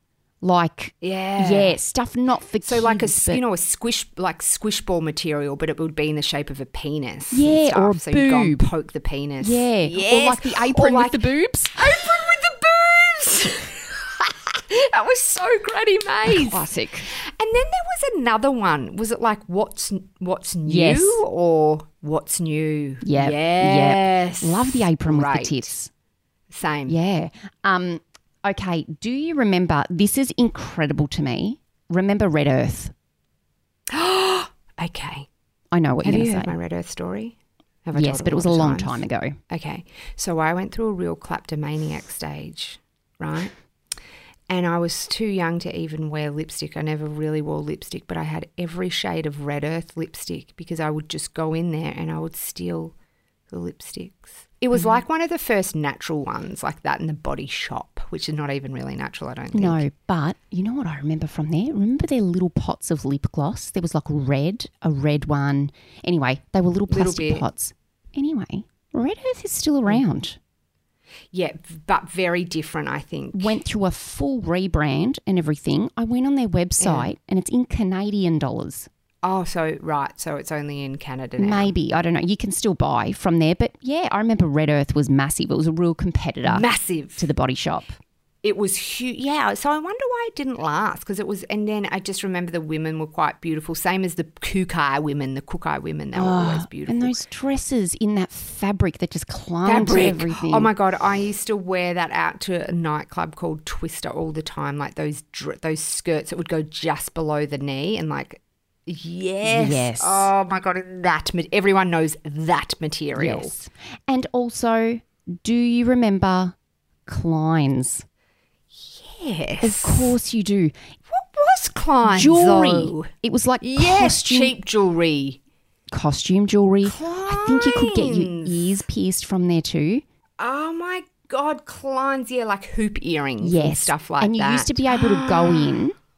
like yeah, yeah, stuff not for So like a kids, s- but- you know a squish like squish ball material, but it would be in the shape of a penis. and Yeah, stuff. or a so you'd go and boob. poke the penis. yeah, yes. or like the apron like with the boobs. apron with the boobs. that was so Granny Mays. Classic. And then there was another one. Was it like what's what's new Yes. or what's new? Yep, yep. Yes. Love the apron Great. with the tits. Same. Yeah. Um. Okay. Do you remember? This is incredible to me. Remember Red Earth? Okay. I know what Have you're you going heard to say. my Red Earth story? Have I told yes, it but it all was the a long times? time ago. Okay. So I went through a real kleptomaniac stage, right? And I was too young to even wear lipstick. I never really wore lipstick, but I had every shade of red earth lipstick because I would just go in there and I would steal the lipsticks. It Mm. was like one of the first natural ones, like that in the body shop, which is not even really natural, I don't think. No, but you know what I remember from there? Remember their little pots of lip gloss? There was like red, a red one. Anyway, they were little Little plastic bit. pots. Anyway, Red Earth is still around. Yeah, but very different, I think. Went through a full rebrand and everything. I went on their website and it's in Canadian dollars. Oh, so right. So it's only in Canada now. Maybe, I don't know. You can still buy from there. But yeah, I remember Red Earth was massive. It was a real competitor Massive. to the body shop. it was huge. Yeah, so I wonder why it didn't last because it was. And then I just remember the women were quite beautiful, same as the Kukai women, the Kukai women. They were always Oh, beautiful. Ah, And those dresses in that fabric that just climbed to fabric. everything. Oh my god, I used to wear that out to a nightclub called Twister all the time. Like those dr- those skirts that would go just below the knee and like. Yes. Yes. Oh my god, that ma- everyone knows that material. Yes. And also, do you remember Klein's? Yes. Of course you do. What was Klein Jewelry. Though? It was like Yes, costume, oh. cheap jewelry. costume jewelry. I think you could get your Klein's. ears pierced from there too. Oh my God, Klein's yeah, like hoop earrings and Yes. stuff like And that. you used to be able to go in